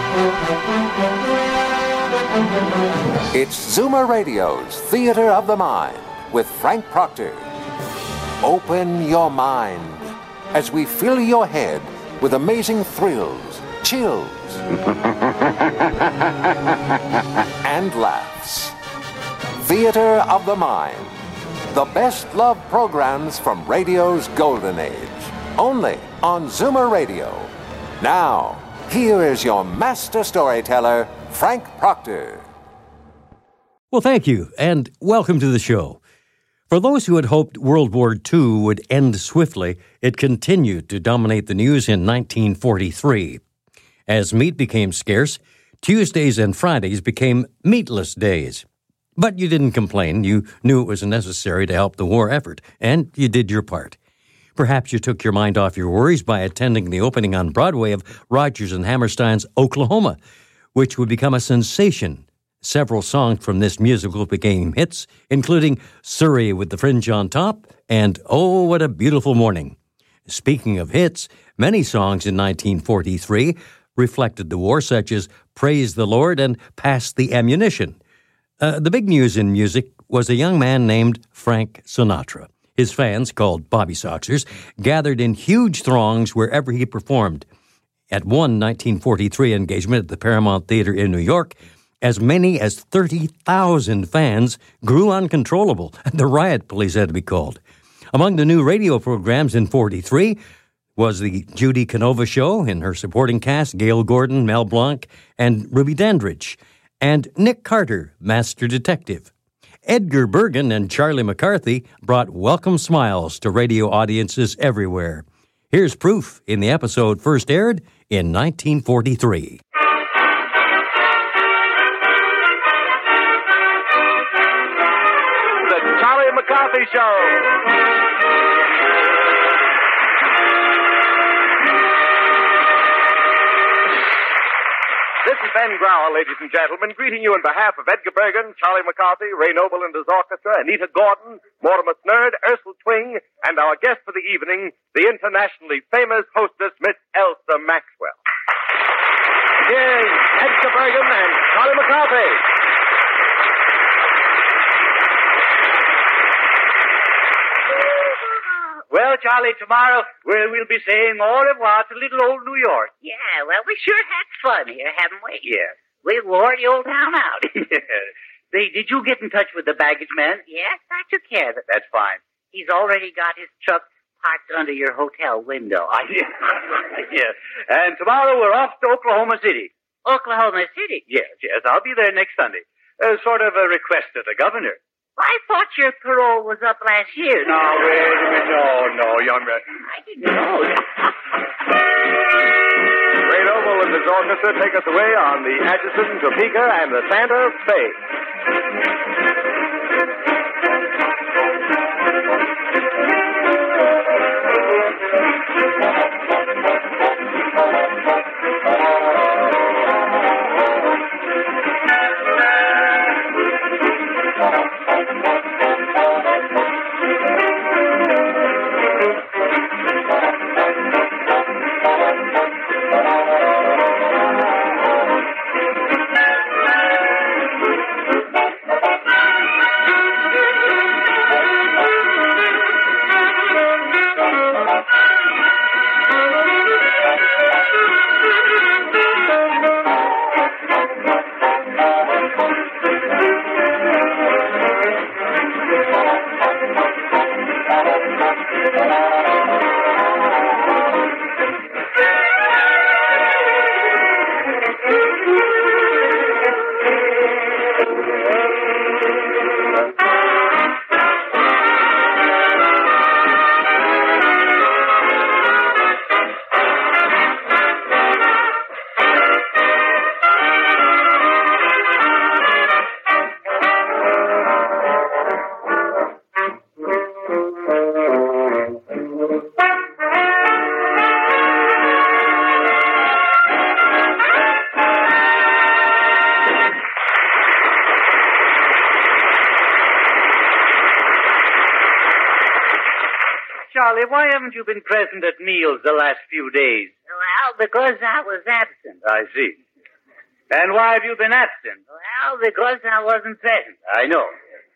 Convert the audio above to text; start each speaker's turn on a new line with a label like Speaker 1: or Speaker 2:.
Speaker 1: It's Zoomer Radio's Theater of the Mind with Frank Proctor. Open your mind as we fill your head with amazing thrills, chills, and laughs. Theater of the Mind. The best love programs from radio's golden age. Only on Zoomer Radio. Now, here is your master storyteller, Frank Proctor.
Speaker 2: Well, thank you, and welcome to the show. For those who had hoped World War II would end swiftly, it continued to dominate the news in 1943. As meat became scarce, Tuesdays and Fridays became meatless days. But you didn't complain. You knew it was necessary to help the war effort, and you did your part. Perhaps you took your mind off your worries by attending the opening on Broadway of Rodgers and Hammerstein's Oklahoma, which would become a sensation. Several songs from this musical became hits, including Surrey with the Fringe on Top and Oh, What a Beautiful Morning. Speaking of hits, many songs in 1943 reflected the war, such as Praise the Lord and Pass the Ammunition. Uh, the big news in music was a young man named Frank Sinatra. His fans, called Bobby Soxers, gathered in huge throngs wherever he performed. At one 1943 engagement at the Paramount Theater in New York, as many as 30,000 fans grew uncontrollable, and the riot police had to be called. Among the new radio programs in 43 was the Judy Canova Show in her supporting cast, Gail Gordon, Mel Blanc, and Ruby Dandridge, and Nick Carter, Master Detective. Edgar Bergen and Charlie McCarthy brought welcome smiles to radio audiences everywhere. Here's proof in the episode first aired in 1943.
Speaker 3: The Charlie McCarthy Show. This is Ben Grauer, ladies and gentlemen, greeting you on behalf of Edgar Bergen, Charlie McCarthy, Ray Noble and his orchestra, Anita Gordon, Mortimer Snurd, Ursel Twing, and our guest for the evening, the internationally famous hostess, Miss Elsa Maxwell. Yay, Edgar Bergen and Charlie McCarthy.
Speaker 4: Well, Charlie, tomorrow we'll, we'll be saying au revoir to little old New York.
Speaker 5: Yeah, well, we sure had fun here, haven't we?
Speaker 4: Yeah.
Speaker 5: We wore the old town out.
Speaker 4: Say, did you get in touch with the baggage man?
Speaker 5: yes, I took care of it.
Speaker 4: That's fine.
Speaker 5: He's already got his truck parked under your hotel window.
Speaker 4: I yeah. And tomorrow we're off to Oklahoma City.
Speaker 5: Oklahoma City.
Speaker 4: Yes, yes. I'll be there next Sunday. Uh, sort of a request of the governor.
Speaker 5: I thought your parole was up last year.
Speaker 4: No, wait a minute. No, no, young man.
Speaker 5: I didn't know that.
Speaker 3: Ray Noble and his orchestra take us away on the Atchison, Topeka, and the Santa Fe.
Speaker 4: Well, Polly, why haven't you been present at meals the last few days?
Speaker 5: Well, because I was absent.
Speaker 4: I see. And why have you been absent?
Speaker 5: Well, because I wasn't present.
Speaker 4: I know.